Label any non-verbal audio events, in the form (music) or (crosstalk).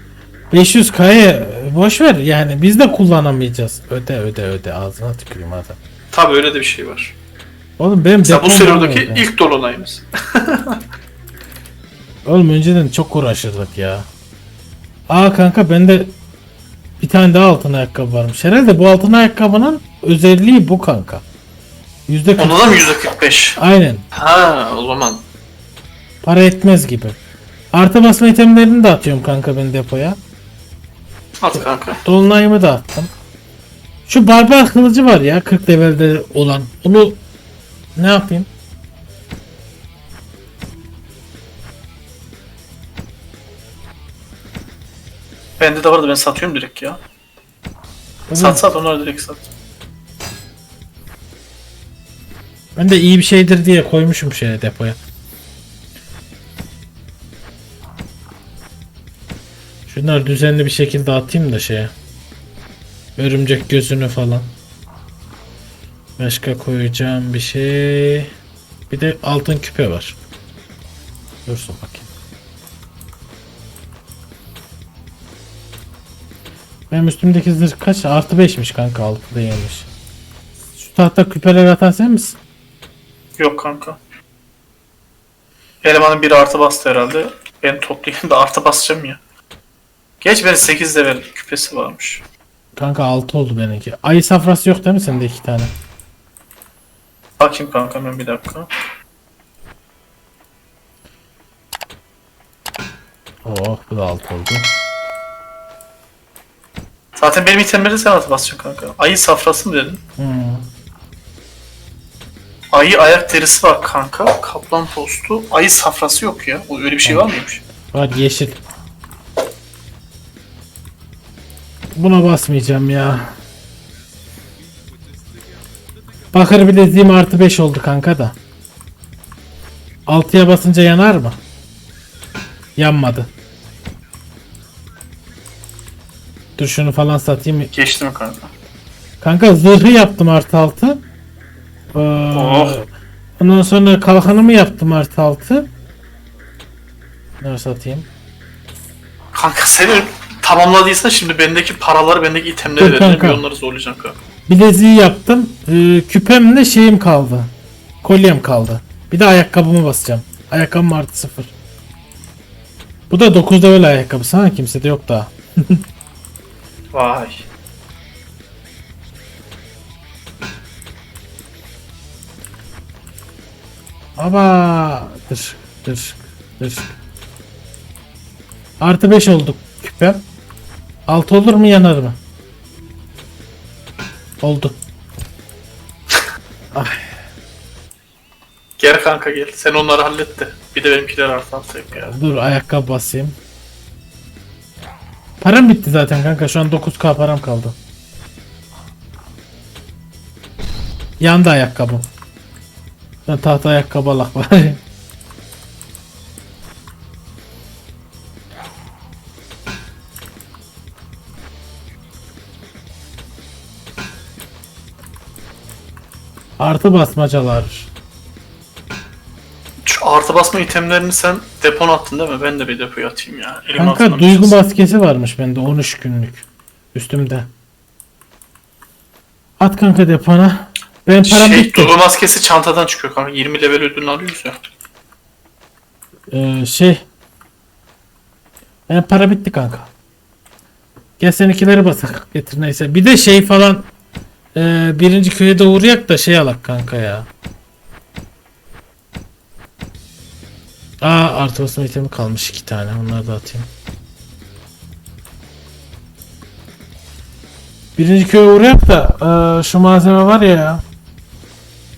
500k'yı boş ver yani biz de kullanamayacağız. Öde öde öde ağzına tüküreyim hadi. Tabi öyle de bir şey var. Oğlum benim Mesela bu serverdaki öyle. ilk dolunayımız. (laughs) Oğlum önceden çok uğraşırdık ya. Aa kanka bende bir tane daha altın ayakkabı varmış. Herhalde bu altın ayakkabının özelliği bu kanka. Yüzde Onda da mı %45? Aynen. Ha o zaman Para etmez gibi. Artı basma itemlerini de atıyorum kanka ben depoya. At kanka. Dolunayımı da attım. Şu barbar kılıcı var ya 40 levelde olan. Onu ne yapayım? Bende de vardı ben satıyorum direkt ya. Sat sat onları direkt sat. Ben de iyi bir şeydir diye koymuşum şeye depoya. Şunları düzenli bir şekilde atayım da şeye. Örümcek gözünü falan. Başka koyacağım bir şey. Bir de altın küpe var. Dursun bakayım. Benim üstümdeki zırh kaç? Artı 5'miş kanka altı değilmiş. Şu tahta küpeler atan sen misin? Yok kanka. Elemanın biri artı bastı herhalde. Ben toplayayım da artı basacağım ya. Geç benim 8 level küpesi varmış. Kanka 6 oldu benimki. Ayı safrası yok değil mi sende iki tane? Bakayım kanka ben bir dakika. Oh bu da 6 oldu. Zaten benim itemleri sen artı basacaksın kanka. Ayı safrası mı dedin? Hmm. Ayı ayak derisi var kanka. Kaplan postu. Ayı safrası yok ya. O öyle bir şey var mıymış? Var yeşil. Buna basmayacağım ya. Bakır bileziğim artı 5 oldu kanka da. 6'ya basınca yanar mı? Yanmadı. Dur şunu falan satayım. Geçti mi kanka? Kanka zırhı yaptım artı 6. Oh. Ondan sonra kalkanımı yaptım artı 6. Ne satayım? Kanka senin tamamladıysan şimdi bendeki paraları, bendeki itemleri Dur. Bir onları zorlayacağım kanka. Bileziği yaptım. Ee, küpemle şeyim kaldı. Kolyem kaldı. Bir de ayakkabımı basacağım. Ayakkabım artı 0. Bu da 9 level ayakkabısı ha kimsede yok daha. (laughs) Vay. Ama dır dır dır. Artı 5 olduk küpem. 6 olur mu yanar mı? Oldu. Gel kanka gel. Sen onları hallet de. Bir de benimkiler atayım ya. Dur ayakkabı basayım. Param bitti zaten kanka. Şu an 9k param kaldı. Yandı ayakkabım. Ben tahta ayakkabı alak bari. Artı basmacalar. Şu artı basma itemlerini sen depona attın değil mi? Ben de bir depoya atayım ya. Elim Kanka altından duygu bir şey- maskesi varmış bende 13 günlük. Üstümde. At kanka depona. Ben param Şey, bitti. duygu maskesi çantadan çıkıyor kanka. 20 level ödülünü alıyoruz ya. Ee, şey. Benim para bitti kanka. Gel seninkileri basak. Getir neyse. Bir de şey falan. ee, birinci köye de uğrayak da şey alak kanka ya. Aa artı basma itemi kalmış iki tane. Onları da atayım. Birinci köye uğrayak da ee, şu malzeme var ya.